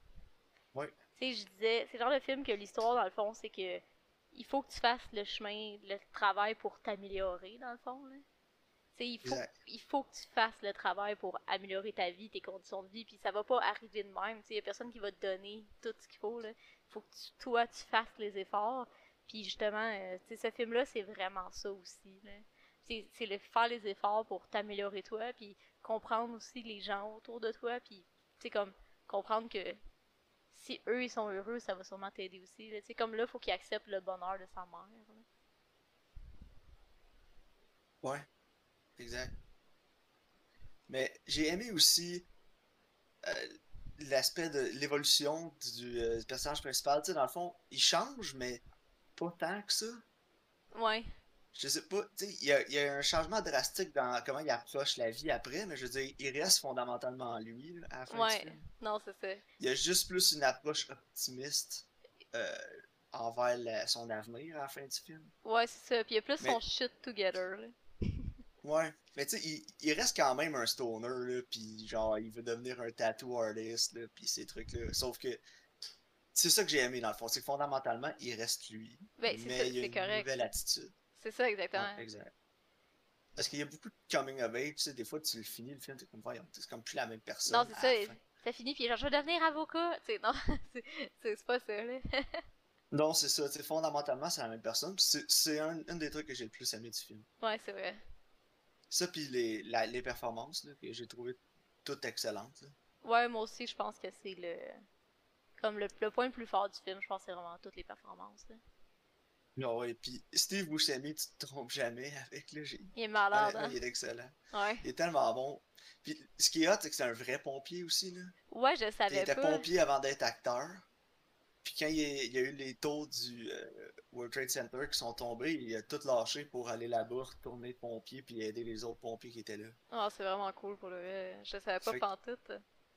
Ouais. Tu sais, je disais... C'est le genre de film que l'histoire, dans le fond, c'est que... Il faut que tu fasses le chemin, le travail pour t'améliorer, dans le fond, là. Tu sais, il faut, Exact. il faut que tu fasses le travail pour améliorer ta vie, tes conditions de vie, puis ça va pas arriver de même. Tu sais, il y a personne qui va te donner tout ce qu'il faut, là. faut que tu- toi, tu fasses les efforts. Puis justement, euh, tu sais, ce film-là, c'est vraiment ça aussi, là c'est c'est le faire les efforts pour t'améliorer toi puis comprendre aussi les gens autour de toi puis c'est comme comprendre que si eux ils sont heureux ça va sûrement t'aider aussi là. Tu sais, comme là faut qu'il accepte le bonheur de sa mère là. Ouais, exact. Mais j'ai aimé aussi euh, l'aspect de l'évolution du, euh, du personnage principal. Tu sais, dans le fond, il change, mais pas tant que ça. ouais Je sais pas, tu sais, il y, a- il y a un changement drastique dans comment il approche la vie après, mais je veux dire, il reste fondamentalement lui là, à la fin du ouais film. non c'est ça Il y a juste plus une approche optimiste euh, envers la- son avenir à la fin du film. Ouais, c'est ça. Puis il y a plus Mais- son shit together. là. Ouais, mais tu sais, il, il reste quand même un stoner, là, pis genre, il veut devenir un tattoo artist, là, pis ces trucs-là. Sauf que, c'est ça que j'ai aimé, dans le fond, c'est que fondamentalement, il reste lui, Ben, c'est ça, mais il a c'est une correct. nouvelle Ah, attitude. C'est ça, Ouais, exactement. exact. Parce qu'il y a beaucoup de coming of age, tu sais, des fois, tu le finis, le film, t'es comme, voyons, c'est comme plus la même personne. Non, à c'est la ça. et- fin. T'as fini, puis genre, je veux devenir avocat. Tu sais, non, c'est- c'est c'est pas ça, là. Non, c'est ça, tu sais, fondamentalement, c'est la même personne, pis c'est- c'est un, un des trucs que j'ai le plus aimé du film. Ouais, c'est vrai. Ça, pis les, la- les performances, là, que j'ai trouvé toutes excellentes, là. Ouais, moi aussi, je pense que c'est le. Comme le, le point le plus fort du film, je pense que c'est vraiment toutes les performances. là. Genre, Ah ouais, pis Steve Buscemi, tu te trompes jamais avec, là, j'ai... Il est malade, Honnêtement, hein? il est excellent. Ouais. Il est tellement bon. Puis ce qui est hot, c'est que c'est un vrai pompier aussi. Là. Ouais, je Il savais était pas. pompier avant d'être acteur. Puis quand il, est- il y a eu les taux du euh, World Trade Center qui sont tombés, il a tout lâché pour aller là-bas, retourner pompier, puis aider les autres pompiers qui étaient là. Non, Ah, c'est vraiment cool pour le vrai. Je savais pas Fait que- pantoute.